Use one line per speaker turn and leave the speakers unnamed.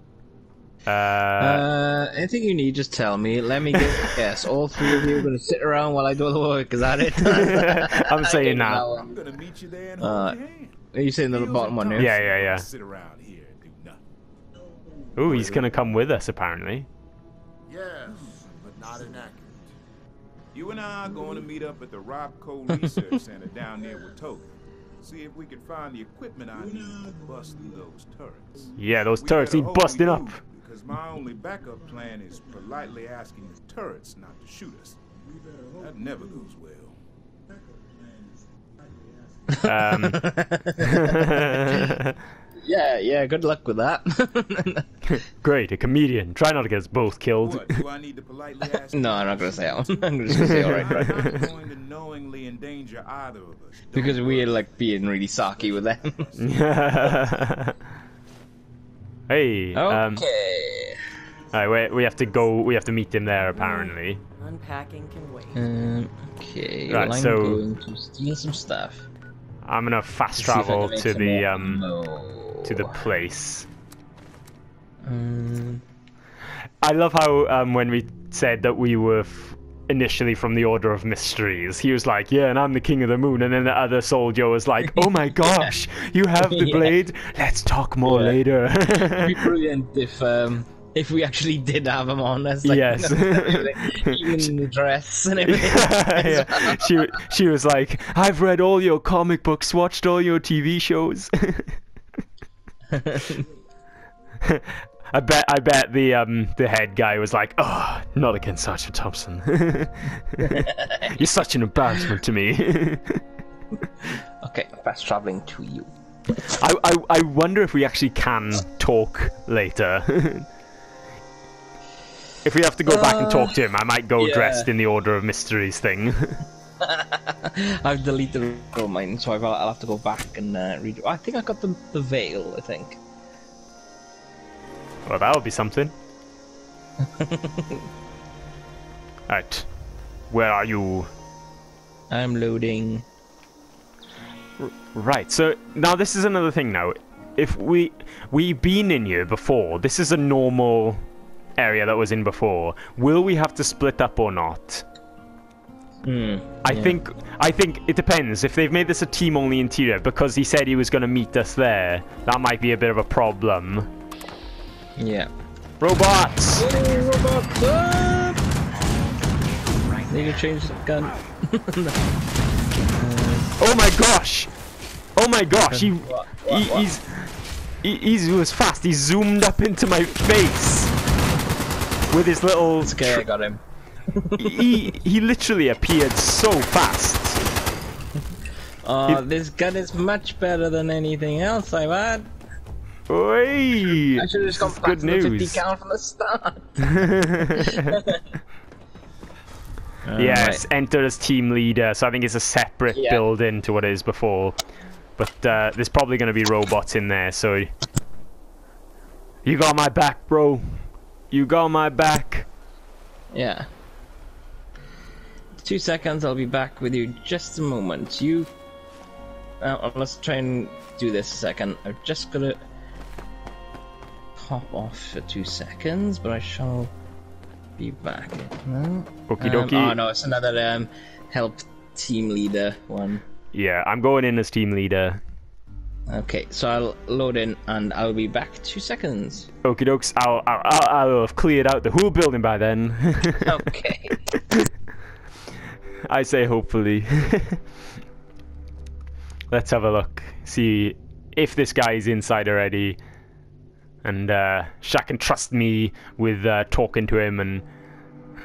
Uh,
Uh, anything you need, just tell me. Let me guess. yes, all three of you are gonna sit around while I do the work. Is that it?
I'm saying that.
Now,
I'm gonna meet you there and
Uh,
hold your hand.
Are you saying the bottom one
Thompson?
Yeah, yeah, yeah.
don't Sit around here and do nothing.
Ooh, he's gonna come with us apparently.
Yes, but not inaccurate.
You and I are going to meet up at the Robco Research Center down near Watoga. See if we can find the equipment I need to bust through those turrets.
Yeah, those
We
turrets
better
need busting
do,
up.
Because my only backup plan is politely asking the turrets not to shoot us. That never goes well.
Um,
Yeah, yeah. Good luck with that.
great, a comedian. Try not to get us both killed.
What, do I need to politely ask
no, I'm not gonna say that one. I'm just gonna say all right,
I'm not going to knowingly endanger either of us.
Because we're like being really sarky with them.
Hey. Um,
okay.
alright, we, we have to go. We have to meet him there. Apparently.
Unpacking can wait.
Um, okay.
Right,
well, I'm
so-
going to steal some stuff.
I'm gonna fast
See if
travel to the um
ammo.
to the place.
Um,
I love how um when we said that we were f- initially from the Order of Mysteries, he was like, "Yeah, and I'm the King of the Moon," and then the other soldier was like, "Oh my gosh, you have the
Yeah.
blade? Let's talk more
Yeah.
later."
it'd be brilliant if um if we actually did have them on as like
Yes.
even in the dress and everything.
yeah. She she was like, "I've read all your comic books, watched all your TV shows." I bet I bet the um the head guy was like, "Oh, not again, Sergeant Thompson. You're such an embarrassment to me."
okay, fast traveling to you.
I, I I wonder if we actually can talk later. if we have to go back and talk to him, I might go
yeah.
dressed in the Order of Mysteries thing.
I've deleted all mine, so I've, I'll have to go back and uh, read. I think I got the the veil. I think.
Well, that would be something. Alright. Where are you?
I'm loading.
Right, so now this is another thing now. If we we've been in here before, this is a normal area that was in before. Will we have to split up or not?
Hmm.
I
Yeah.
think I think it depends. If they've made this a team only interior because he said he was going to meet us there, that might be a bit of a problem.
Yeah.
Robots.
Need to change the gun.
Oh my gosh! Oh my gosh! He,
What?
he
What? What?
he's he, he's- he was fast. He zoomed up into my face with his little.
Okay, I got him.
he he literally appeared so fast.
Uh, this gun is much better than anything else I've had.
Oi!
I should have just gone back
good
to the 50
news.
count from the start.
yes, enter as team leader. So I think it's a separate
Yeah.
building to what it is before. But uh, there's probably going to be robots in there. So you got my back, bro. You got my back.
Yeah. Two seconds, I'll be back with you. Just a moment. You. Uh, let's try and do this a second. I'm just gonna pop off for two seconds, but I shall be back. No?
Okie
Um,
dokie.
oh no, it's another um, help team leader one.
Yeah, I'm going in as team leader.
Okay, so I'll load in and I'll be back two seconds.
Okie dokes. I'll, I'll, I'll, I'll have cleared out the whole building by then.
Okay.
I say hopefully. Let's have a look. See if this guy is inside already. And uh, Shack can trust me with uh, talking to him and